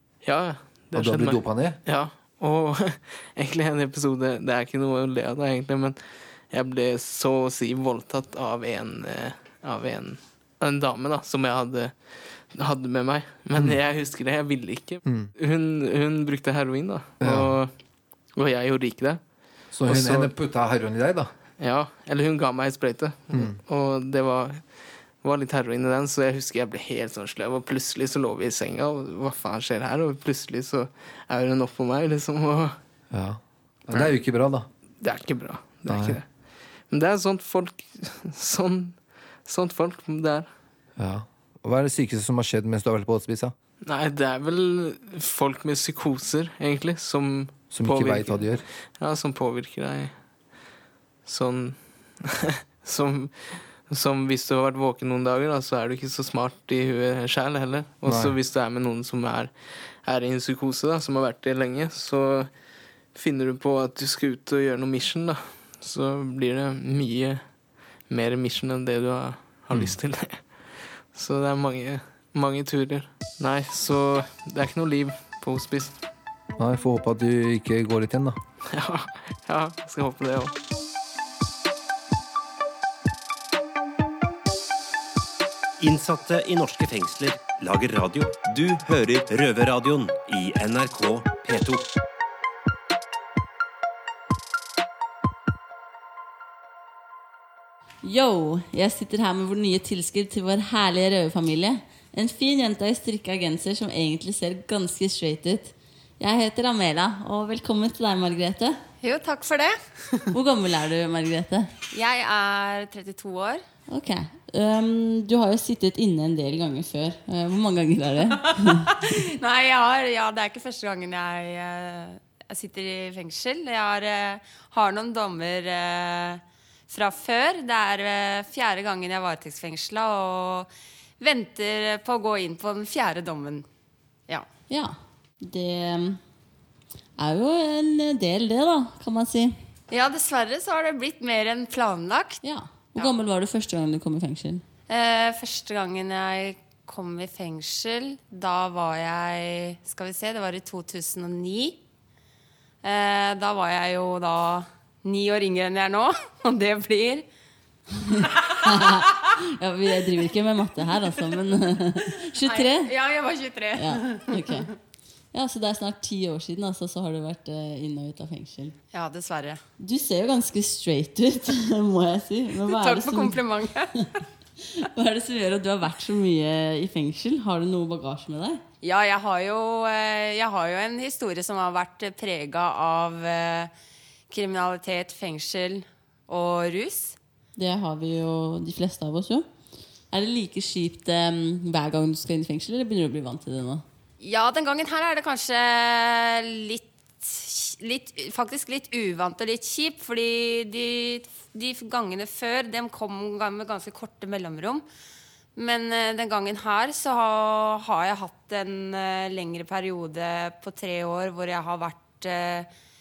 ja. ja, Det Og du har skjedde blitt meg. dopa ned? Ja. Og egentlig en episode Det er ikke noe å le av, da, egentlig, men jeg ble så å si voldtatt av en eh, Av en, en dame, da, som jeg hadde, hadde med meg. Men Mm. jeg husker det, jeg ville ikke. Hun, hun brukte heroin, da, og, og jeg gjorde ikke det. Så Og hun så- henne putta heroin i deg, da? Ja, eller hun ga meg en sprøyte, Mm. og det var, var litt heroin i den, så jeg husker jeg ble helt sånn sløv, og plutselig så lå vi i senga, og hva faen skjer her? Og plutselig så er hun oppå meg, liksom, og Ja. ja. Det er jo ikke bra, da. det er ikke bra. Det Nei. er ikke det. Men det er sånt folk sånn, sånt folk det er. Ja. Hva er det sykeste som har skjedd mens du har vært på hospice? da? Nei, det er vel folk med psykoser, egentlig, som Som ikke veit hva du gjør? Ja, som påvirker deg sånn som, som hvis du har vært våken noen dager, da, så er du ikke så smart i huet sjæl heller. Og så Nei. hvis du er med noen som er, er i en psykose, da, som har vært det lenge, så finner du på at du skal ut og gjøre noe mission, da. Så blir det mye mer mission enn det du har, har lyst til. Så det er mange, mange turer. Nei, så det er ikke noe liv på hospice. Nei, Får håpe at du ikke går litt igjen, da. Ja, ja skal håpe det òg. Innsatte i norske fengsler lager radio. Du hører Røverradioen i NRK P2. Yo, jeg sitter her med vårt nye tilskudd til vår herlige røverfamilie. En fin jente i strikka genser som egentlig ser ganske straight ut. Jeg heter Amela, og velkommen til deg, Margrethe. Jo, takk for det. Hvor gammel er du, Margrethe? Jeg er 32 år. Ok, øhm, Du har jo sittet inne en del ganger før. Eh, Hvor mange ganger er det? Nei, jeg har, ja, det er ikke første gangen jeg, eh, jeg sitter i fengsel. Jeg har, eh, har noen dommer eh, fra før. Det er eh, fjerde gangen jeg er varetektsfengsla og venter på å gå inn på den fjerde dommen. Ja. Ja, det øhm, er jo en del, det, da, kan man si. ja, dessverre så har det blitt mer enn planlagt. Ja. Hvor gammel var du første gang du kom i fengsel? Eh, første gangen jeg kom i fengsel, da var jeg Skal vi se, det var i 2009. Eh, da var jeg jo da ni år yngre enn jeg er nå, og det blir Ja, vi- Jeg driver ikke med matte her, altså, men 23? Ja, jeg var 23. Ja, Ja, ok Ja, så det er snart ti år siden altså, Så har du vært eh, inn og ut av fengsel dessverre. Du ser jo ganske straight ut, må jeg si Men hva er, Takk det for som, komplimentet. hva er det som gjør at du har vært så mye i fengsel? Har du noe bagasje med deg? Ja, jeg har jo, eh, jeg har jo en historie som har vært prega av eh, kriminalitet, fengsel og rus. Det har vi jo, de fleste av oss jo Er det like kjipt eh, hver gang du skal inn i fengsel Eller begynner du å bli vant til det nå? Ja, den gangen her er det kanskje litt, litt Faktisk litt uvant og litt kjip, fordi de, de gangene før, dem kom med ganske korte mellomrom. Men eh, den gangen her så ha, har jeg hatt en eh, lengre periode på tre år hvor jeg har vært eh,